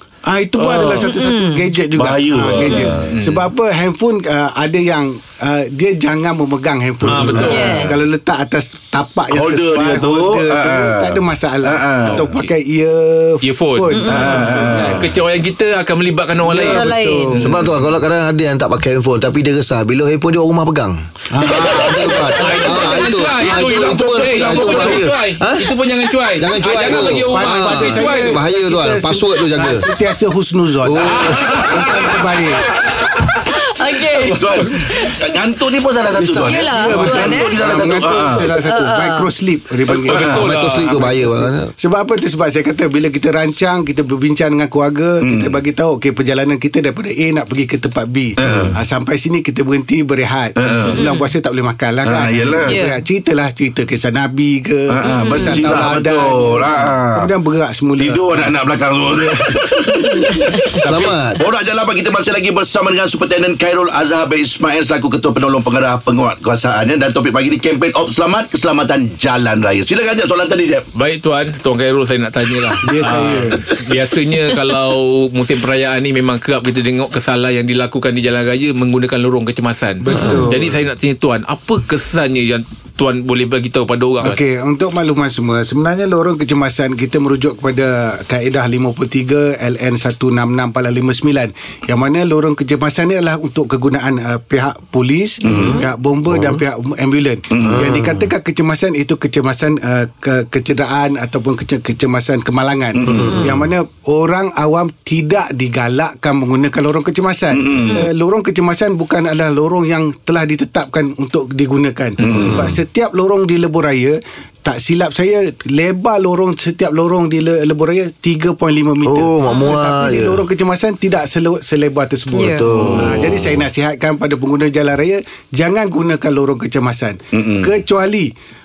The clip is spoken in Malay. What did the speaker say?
Ah itu pun adalah satu-satu gadget juga. Bahaya. Ah, gadget. Sebab apa handphone uh, ada yang uh, dia jangan memegang handphone. Ah, betul. Yeah. Kalau letak atas tapak yang Holder tersebar, dia tu, holder tu, ah. tak ada masalah. Ah, ah. Atau pakai ear Earphone Ah. Kecewaan kita Akan melibatkan orang lain Orang Hmm. lain Sebab tu kalau kadang ada yang tak pakai handphone tapi dia resah bila handphone dia orang rumah pegang. Ah, ada buat. Ah, itu. Ah, Itu itu itu pun- Eh, itu itu pun jangan bahaya. cuai Ha? Itu pun jangan cuai Jangan Ah, cuai. Jangan tu. bagi orang Ah, Patut cuai Bahaya tuan. Kita Password tu jaga. Sentiasa husnuzon. Oh. terbaik. Okay Tuan Ngantuk ni pun salah satu tuan Yelah, Ya, tuan, Ngantuk eh. ni salah satu Mengantuk Ah. salah satu. Micro sleep dia panggil. Betul Ah, lah. Microsoft tu bahaya. bang. Sebab apa tu sebab saya kata bila kita rancang kita berbincang dengan keluarga hmm. kita bagi tahu okey perjalanan kita daripada A nak pergi ke tempat B. Eh. Uh. Ha, sampai sini kita berhenti berehat. Uh. Bulan puasa tak boleh makan lah kan. Ah, yelah. Ya. Berehat ceritalah cerita kisah nabi ke. Ah, ah, kisah bersirah, tahun Adan. betul. Ah. Kemudian bergerak semula. Tidur anak-anak belakang semua Selamat. Borak Jalapan kita masih lagi bersama dengan Superintendent Khairul Azhar bin Ismail selaku Ketua Penolong Pengarah Penguatkuasaan ya. dan topik pagi ni kempen Op Selamat Keselamatan Jalan Raya. Silakan Jeb soalan tadi Jeb. Baik tuan, Tuan Khairul saya nak tanya lah. Ya, saya. biasanya kalau musim perayaan ni memang kerap kita tengok kesalahan yang dilakukan di jalan raya menggunakan lorong kecemasan. Betul. Jadi saya nak tanya tuan, apa kesannya yang tuan boleh bagi tahu pada orang? Tuan? Okey, untuk makluman semua, sebenarnya lorong kecemasan kita merujuk kepada kaedah 53 LN 166.59 yang mana lorong kecemasan ni adalah untuk kegunaan uh, pihak polis, mm. pihak bomba oh. dan pihak ambulan. Mm. Yang dikatakan kecemasan itu kecemasan uh, ke- kecederaan ataupun kece- kecemasan kemalangan. Mm-hmm. Mm. Yang mana orang awam tidak digalakkan menggunakan lorong kecemasan. Mm. Mm-hmm. Uh, lorong kecemasan bukan adalah lorong yang telah ditetapkan untuk digunakan. Mm-hmm. Mm. Sebab setiap lorong di lebuh raya tak silap saya lebar lorong setiap lorong di Le- lebuh raya 3.5 meter. Oh, mak muat Tapi di je. lorong kecemasan tidak sele- selebar tersebut. Ya. Betul. Ha, jadi saya nasihatkan pada pengguna jalan raya jangan gunakan lorong kecemasan Mm-mm. kecuali